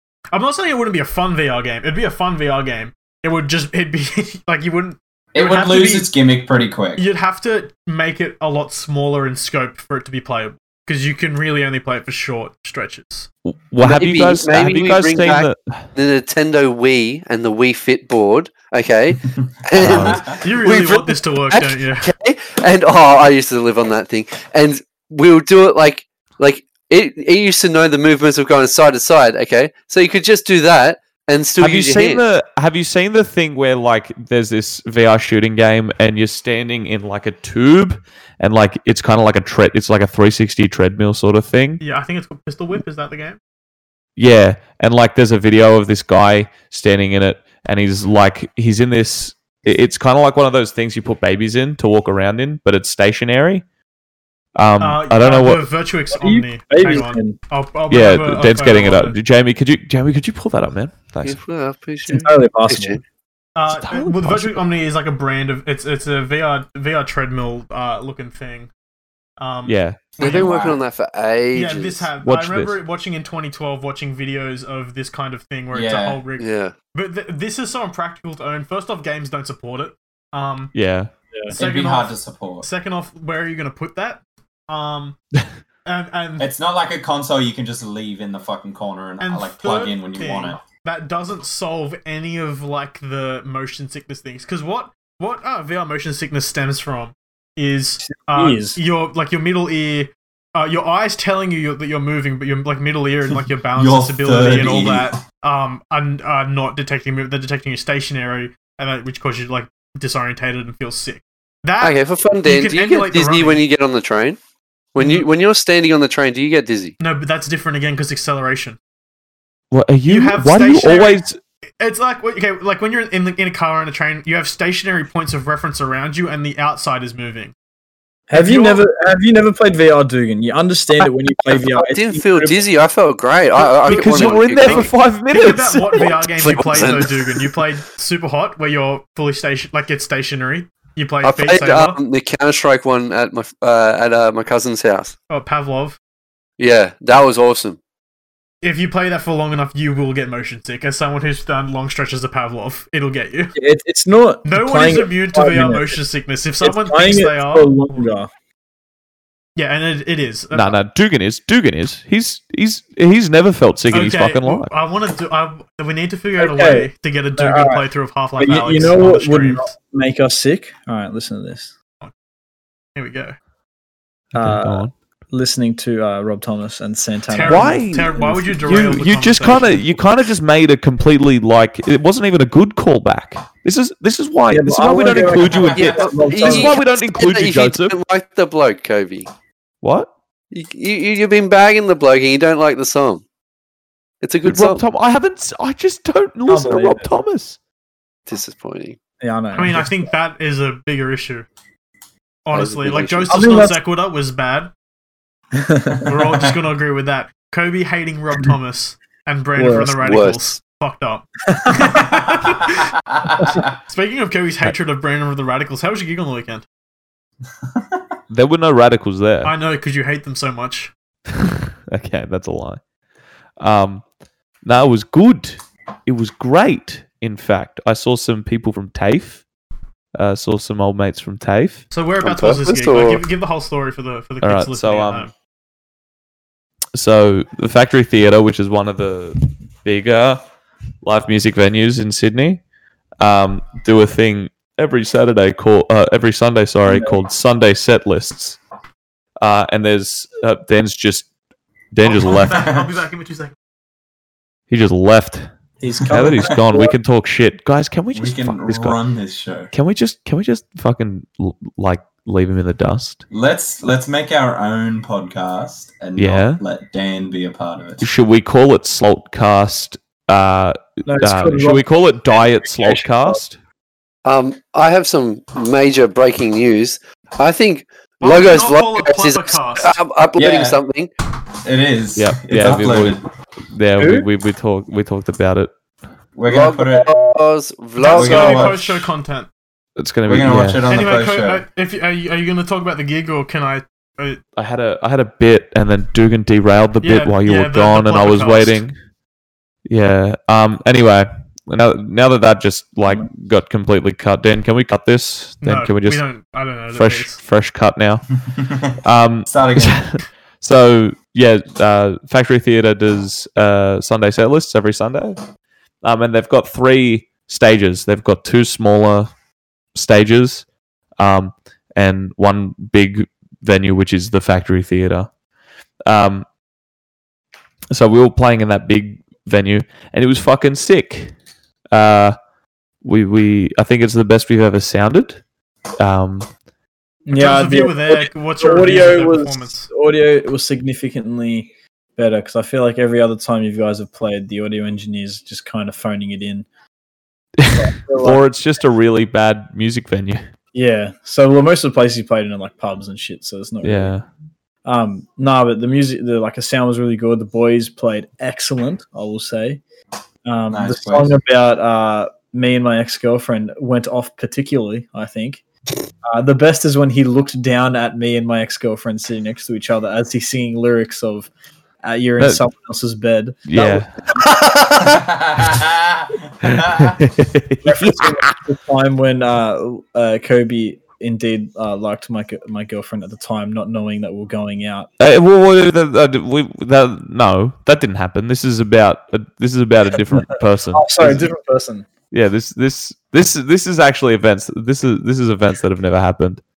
i'm not saying it wouldn't be a fun vr game it'd be a fun vr game it would just it'd be like you wouldn't It, would would have to lose be- its gimmick pretty quick. You'd have to make it a lot smaller in scope for it to be playable because you can really only play it for short stretches. well have Maybe- you guys have maybe you we guys bring seen back- the The Nintendo Wii and the Wii Fit board. Okay, and, You really We've want this to work, don't you? okay, and oh, I used to live on that thing, and we'll do it like like it. It used to know the movements of going side to side. Okay, so you could just do that and still have you use your seen hand. the have you seen the thing where like there's this VR shooting game and you're standing in like a tube and like it's kind of like a tread it's like a 360 treadmill sort of thing Yeah, I think it's called Pistol Whip. Is that the game? Yeah, and like there's a video of this guy standing in it, and he's like he's in this. it- It's kind of like one of those things you put babies in to walk around in, but it's stationary. Uh, Um, I don't know what. Virtuix Are you Omni. babies Hang on. in? I'll, I'll bring Yeah, over- I'll Dan's bring getting it over up. Jamie, could you? Jamie, could you pull that up, man? Thanks. Yeah, well, I appreciate It's it. entirely possible. Uh, It's well, entirely the Virtuix possible. Omni is like a brand of it's it's a VR VR treadmill uh, looking thing. Um, Yeah, They've been working on that for ages. Yeah, this have Watch I remember watching in 2012, watching videos of this kind of thing where it's a Yeah. whole rig. Yeah. But th- this is so impractical to own. First off, games don't support it. Um, yeah. It'd be second hard to off, support. second off, where are you going to put that? Um, and, and It's not like a console you can just leave in the fucking corner and, uh, And like plug in third when you thing- want it. that doesn't solve any of like the motion sickness things. Because what what uh, VR motion sickness stems from is uh, Ears. your like your middle ear, uh, your eyes telling you you're, that you're moving, but your like middle ear and like your balance Your disability and all third ear. that um are, are not detecting movement. They're detecting you stationary, and that, which causes you like disorientated and feel sick. That Ah, Okay, for fun, Dan, can do you emulate the get dizzy running. when you get on the train? When Mm-hmm. you when you're standing on the train, do you get dizzy? No, but that's different again because acceleration. What are you? You have why do you stationary- always? It's like okay, like when you're in the, in a car on a train, you have stationary points of reference around you, and the outside is moving. Have you You're- never have you never played VR, Dugan? You understand it when you play VR. I It's didn't feel incredible. dizzy. I felt great. I, I I Because wanted you to were in keep there for going. five Think minutes. about what VR games you played though, Wasn't. Dugan. You played Super Hot, where you're fully station, like it's stationary. You played I Beat played Saber um, the Counter Strike one at my uh, at uh, my cousin's house. or Pavlov. Yeah, that was awesome. If you play that for long enough, you will get motion sick. As someone who's done long stretches of Pavlov, it'll get you. It, it's not No one playing is it immune to five VR minutes. motion sickness. If It's someone playing thinks it they are, for longer. yeah, and it, it is. No, no. Dugan is. Dugan is. He's. He's. He's never felt sick in his fucking life. I want to do. I, we need to figure out a Okay. way to get a Dugan Alright. playthrough of Half Life But you- Alex. you know on the what would stream. not- Make us sick. All right, listen to this. Here we go. Okay, go Uh, on. listening to uh, Rob Thomas and Santana. Terrible. Why? Ter- why would you derail? You, the you just kind conversation? of you kind of just made a completely like it wasn't even a good callback. This is this is why Yeah, this is but I why we wanna don't go include back- you again. Yeah, Well, This is you- Oh, why we don't said include that you, if you Joseph. didn't like the bloke, Kobe. What? You, you, you've been bagging the bloke and you don't like the song. It's a good Rob song. Thomas. I haven't. s- I just don't listen to believe Rob it. Thomas. Disappointing. Yeah, I know. I mean, I think that is a bigger issue. Honestly, big like issue. I Joseph think Scott that's- Sequita was bad. We're all just gonna agree with that. Kobe hating Rob Thomas and Brandon from Worse, the Radicals worse. fucked up. Speaking of Kobe's hatred of Brandon from the Radicals, how was your gig on the weekend? There were no radicals there. I know because you hate them so much. okay, that's a lie. Um, no, it was good. It was great. In fact, I saw some people from TAFE. Uh, saw some old mates from TAFE. So whereabouts was this purpose, gig? Like, or- give, give the whole story for the for the kids All right, listening. so, at um, home. So the Factory Theatre, which is one of the bigger live music venues in Sydney, um, do a thing every Saturday called uh, every Sunday, sorry, called Sunday Set Lists. Uh, and there's uh, Dan's just Dan just I'll be left. back, I'll be back. Give me two seconds. He just left. He's Now that coming. he's gone, we can talk shit, guys. Can we We, just can fuck this guy? run this show. Can we just can we just fucking l- like leave him in the dust? Let's let's make our own podcast and not Yeah. let Dan be a part of it. Should we call it Saltcast? Uh, no, it's uh, called should Rob- we call it Diet Saltcast? Um, I have some major breaking news. I think Why would Logos you not call it Vloggers is Plumbercast? up- uploading Yeah. something. It is. Yeah, It's yeah, we- we- uploaded. Yeah, Who? we, we, we talked we talked about it. We, are gonna put it. Logos That's we gonna gotta be Vloggers. watch- post show content. It's gonna We're be. gonna yeah. watch it on Anyway, the post Co- show. uh, if you, are you, are you going to talk about the gig or can I? Uh, I had a I had a bit, and then Dugan derailed the Yeah, bit while you yeah, were the- the gone, and I was podcast. waiting. Yeah. Um. Anyway, now now that that just like got completely cut, Dan, can we cut this? Then no, can we just don't. I don't know. what it fresh is. fresh cut now? Um. Start again. so yeah, uh, Factory Theatre does uh, Sunday set lists every Sunday, um, and they've got three stages. They've got two smaller stages, um, and one big venue, which is the Factory Theatre. Um, so we were playing in that big venue, and it was fucking sick. Uh, we we I think it's the best we've ever sounded. Um, Joseph, yeah, you the, were there. What's your the reviews of audio their was performance? audio was significantly better because I feel like every other time you guys have played, the audio engineers just kind of phoning it in. or it's just a really bad music venue. Yeah. So well, most of the places you played in are like pubs and shit, so it's not. really- Yeah. Um. Nah, but the music, the like, the sound was really good. The boys played excellent. I will say. Um, Nice the boys. song about uh me and my ex girlfriend went off particularly. I think. Uh, the best is when he looked down at me and my ex girlfriend sitting next to each other as he's singing lyrics of. Uh, you're in That- someone else's bed. Yeah. The time when uh, uh, Kobe indeed uh, liked my g- my girlfriend at the time, not knowing that we were going out. Uh, well, well, that- that- we- that- no, that didn't happen. This is about a, this is about a different person. Oh, sorry, different person. Yeah, this this this this is actually events. This is this is events that have never happened.